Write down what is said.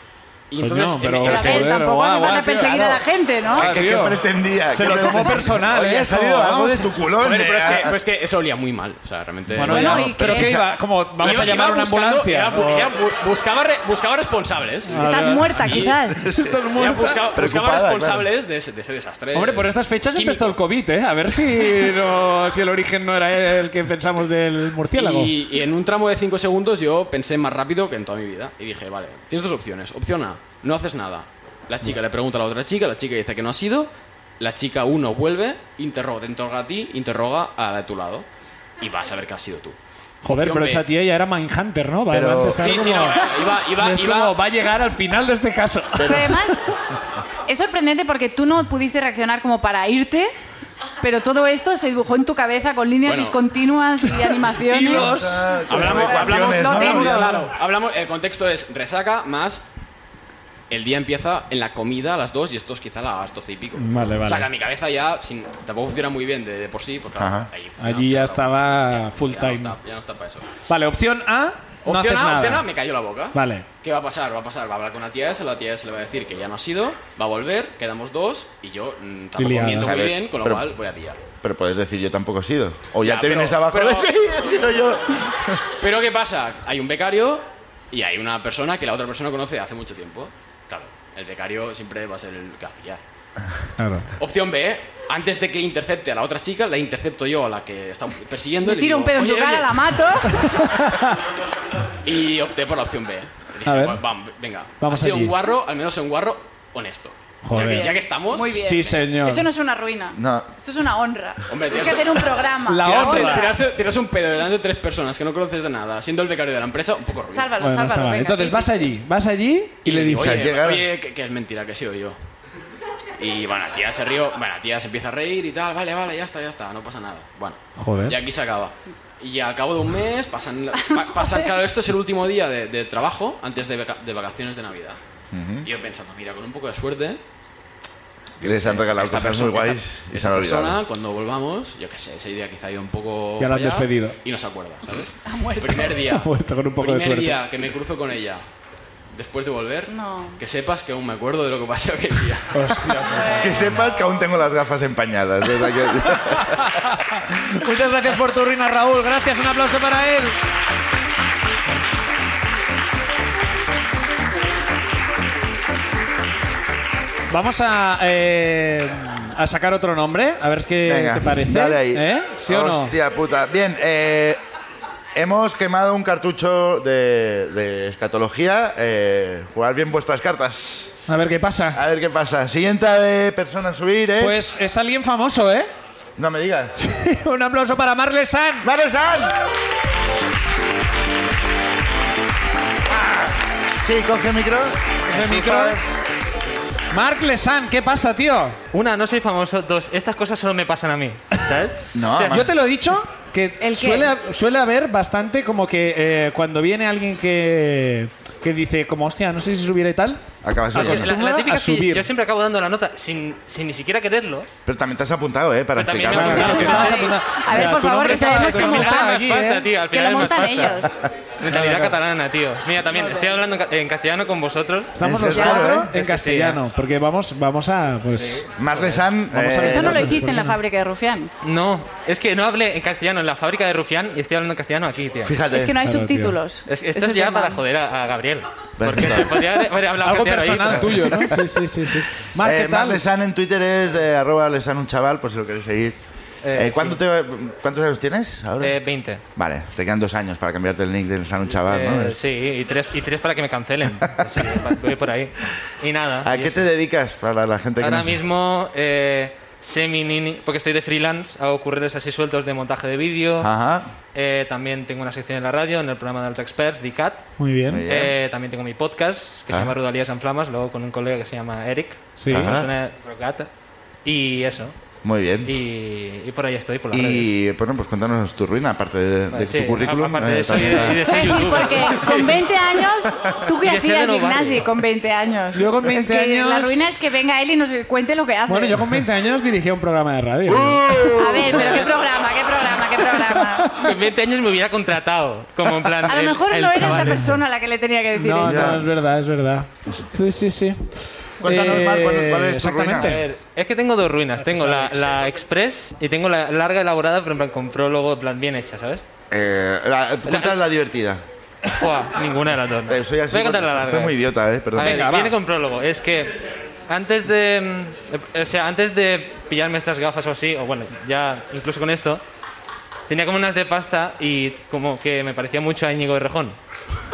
Y Coño, entonces. Pues pero- Pero a ver, Joder, tampoco guau, hace falta guau, tío, perseguir a la claro. gente, ¿no? Ah, ¿Qué, tío. qué pretendía? Se ¿Qué lo pretendía? tomó personal, Oye, ¿eh? ha salido Como, algo vamos. de tu culón. Joder, pero es que, pues, eh. pero es que eso olía muy mal. O sea, realmente. Bueno, Bueno, ya, ¿y pero qué? ¿qué iba? Como, vamos Iba- a llamar a iba una buscando- ambulancia. iba bu- iba bu- buscaba, re- buscaba responsables. Estás Ah, muerta, y- quizás. Estás Iba muerta. busca- buscaba Preocupada, responsables de, ese, de ese desastre. Hombre, por estas fechas químico. empezó el COVID, ¿eh? A ver si, no- si el origen no era el que pensamos del murciélago. Y, y en un tramo de 5 segundos yo pensé más rápido que en toda mi vida. Y dije, vale, tienes dos opciones. Opción A, no haces nada. La chica le pregunta a la otra chica, la chica dice que no ha sido. La chica 1 vuelve, interroga, te interroga a ti, interroga a la de tu lado. Y vas a ver que has sido tú. Joder, Opción pero B. esa tía ya era Mindhunter, ¿no? Va, Pero- va a empezar Sí, sí, no. como- Iba, iba, es iba. como, va a llegar al final de este caso. Pero además, es sorprendente porque tú no pudiste reaccionar como para irte, pero todo esto se dibujó en tu cabeza con líneas Bueno. discontinuas y animaciones. Ah, con Hablamos, hablamos, relaciones, no hablamos, tengo. claro. Hablamos, el contexto es resaca más. El día empieza en la comida a las 2 y esto es quizá a las 12 y pico. Vale, vale. O sea, que a mi cabeza ya sin- tampoco funciona muy bien de, de por sí, pues claro. Ajá. ahí funciona, Allí ya claro, estaba full Ya no, time. está, ya no está para eso. Vale, opción A, no Opción haces A, nada. opción A, me cayó la boca. Vale. ¿Qué va a pasar? Va a pasar, va a hablar con la tía esa, la tía esa le va a decir que ya no ha sido, va a volver, quedamos dos y yo mm, tampoco liada. miento O muy sea, bien, con lo pero- cual voy a pillar. Pero puedes decir, yo tampoco he sido. O ya, Ya, te pero- vienes abajo pero- de sí, he sido yo. Pero ¿qué pasa? Hay un becario y hay una persona que la otra persona conoce de hace mucho tiempo. Claro, el becario siempre va a ser el que va a pillar. Claro. Opción B, antes de que intercepte a la otra chica, la intercepto yo a la que está persiguiendo. Le y le tiro un digo, pedo en su "Oye, cara, oye". la mato. Y opté por la opción B. Dije, A ver. "Bueno, vam- venga, Vamos ha sido allí. un guarro, al menos un guarro honesto. Joder. Ya, que, ya que estamos... Muy bien. Sí, señor. Eso no es una ruina. No. Esto es una honra. Hombre, Tienes que tío, hacer un programa. La Tirarse, honra. tirarse- tirarse un pedo delante de tres personas que no conoces de nada, siendo el becario de la empresa, un poco ruido. Sálvalo, Bueno, no está sálvalo. mal. venga, Entonces ¿qué vas hiciste? allí, vas allí y, le dices... digo, dices, oye, "Llega". oye, que, que es mentira, que he sido yo. Y bueno, la tía se rió, bueno, la tía se empieza a reír y tal, vale, vale, ya está, ya está, no pasa nada. Bueno, Joder. y aquí se acaba. Y al cabo de un mes pasan, las- pa- pasan claro, esto es el último día de, de trabajo antes de, vaca- de vacaciones de Navidad. Y yo pensando, mira, con un poco de suerte, Les han regalado esta cosas perso- muy guays esta- y se esta han olvidado. ¿eh? persona, cuando volvamos, yo qué sé, ese día quizá ha ido un poco. Ya la han para allá despedido. Y no se acuerda, ¿sabes? Primer día. Ha muerto con un poco de primer suerte. día que me cruzo con ella. Después de volver, No. que sepas que aún me acuerdo de lo que pasó aquel día. pues- Que sepas que aún tengo las gafas empañadas. o sea que- Muchas gracias por tu ruina, Raúl. Gracias, un aplauso para él. Vamos a, eh, a sacar otro nombre, a ver qué Venga, te parece. dale ahí. ¿Eh? ¿Sí o no? Hostia puta. Bien, eh, hemos quemado un cartucho de, de escatología. Eh, jugar bien vuestras cartas. A ver qué pasa. A ver qué pasa. Siguiente de persona a subir es... Pues es alguien famoso, ¿eh? No me digas. un aplauso para Marle San. ¡Vale, San! Sí, Ah. coge micro. el micro. Marc Lesan, ¿qué pasa, tío? Una, no soy famoso. Dos, estas cosas solo me pasan a mí, ¿sabes? No, Mar- Yo te lo he dicho que ¿El qué? suele, suele haber bastante como que eh, cuando viene alguien que, que dice como, hostia, no sé si subiré tal. Acabas Ah, de sí, Es cosa. la, la Acostumbrada típica a que subir. yo siempre acabo dando la nota sin, sin ni siquiera quererlo. Pero también te has apuntado, ¿eh? Para Pero también explicar. me he apuntado. que estabas apuntando. A ver, Ya, por tu favor, nombre que estaba- sabemos tu Al cómo nombre final estaba usarlo. es aquí, más pasta, ¿eh? tío. Al Que final lo es más montan pasta. ellos. Mentalidad Claro, claro. catalana, tío. Mira, también estoy hablando en ca- en castellano con vosotros. Estamos Es los verdad, cuatro ¿eh? en Es que sí, castellano, porque vamos, vamos a... Pues, ¿eh? Marle San. Vamos a ver. Eh, Esto no pues, lo Nosotros hiciste en la fábrica de Rufián. No, es que no hablé en castellano en la fábrica de Rufián y estoy hablando en castellano aquí, tío. Fíjate. Es que no hay Claro, tío. subtítulos. Es- Ese esto es ya tema. para joder a, a Gabriel. Porque Perfecto. se podría haber- haber hablado algo castellano ahí, personal pero- tuyo, ¿no? Sí, sí, sí. sí. Marc, Eh, ¿qué tal? Marle San en Twitter es eh, arroba lesan un chaval, por si lo queréis seguir. Eh, Eh, ¿cuánto sí. te- ¿Cuántos años tienes ahora? Eh, 20. vale, te quedan dos años para cambiarte el nick de Lesan un chaval, ¿no? Eh, Es- sí, y tres, y tres para que me cancelen. Sí, va- voy por ahí. Y nada. ¿A y qué eso. te dedicas para la gente que Ahora no sabe? mismo, eh, semi-nini, porque estoy de freelance, hago curreles así sueltos de montaje de vídeo. Ajá. Eh, también tengo una sección en la radio, en el programa de los experts, DICAT. Muy Muy bien. bien. Eh, también tengo mi podcast, que Ah. se llama Rudalías en Flamas, luego con un colega que se llama Eric. Sí. que Ajá. es una rocata. Y eso. Muy bien. Y, y por ahí estoy, por la radio. Y bueno, pues cuéntanos tu ruina, aparte de, de tu currículum. Aparte eh, de eso y también de, y de Es ser decir, youtuber. Pues porque con 20 años, ¿tú qué Y de ser hacías, de novato. Ignasi, con 20 años? Yo con 20 es que años- La ruina es que venga él y nos cuente lo que hace. Bueno, yo con 20 años dirigía un programa de radio. Uh, A ver, pero ¿qué programa? ¿Qué programa? ¿Qué programa? Con 20 años me hubiera contratado. Como en plan. A lo el- mejor el no eres la chaval. persona a la que le tenía que decir No, esto. no, es verdad, es verdad. Sí, sí, sí. Eh, Cuéntanos, Marc, ¿cuál- cuál es tu exactamente. A ver, es que tengo dos ruinas. Tengo la, la express y tengo la larga elaborada, pero en plan con prólogo, en plan bien hecha, ¿sabes? Eh, la, cuéntanos la divertida. Buah, ninguna de las dos. ¿no? Eh, Soy así, Voy a contar porque la larga. Estoy muy idiota, ¿eh? Perdón. A ver, Venga, va. viene con prólogo. Es que antes de. mm, O sea, antes de pillarme estas gafas o así, o bueno, ya incluso con esto, tenía como unas de pasta y como que me parecía mucho a Íñigo Errejón.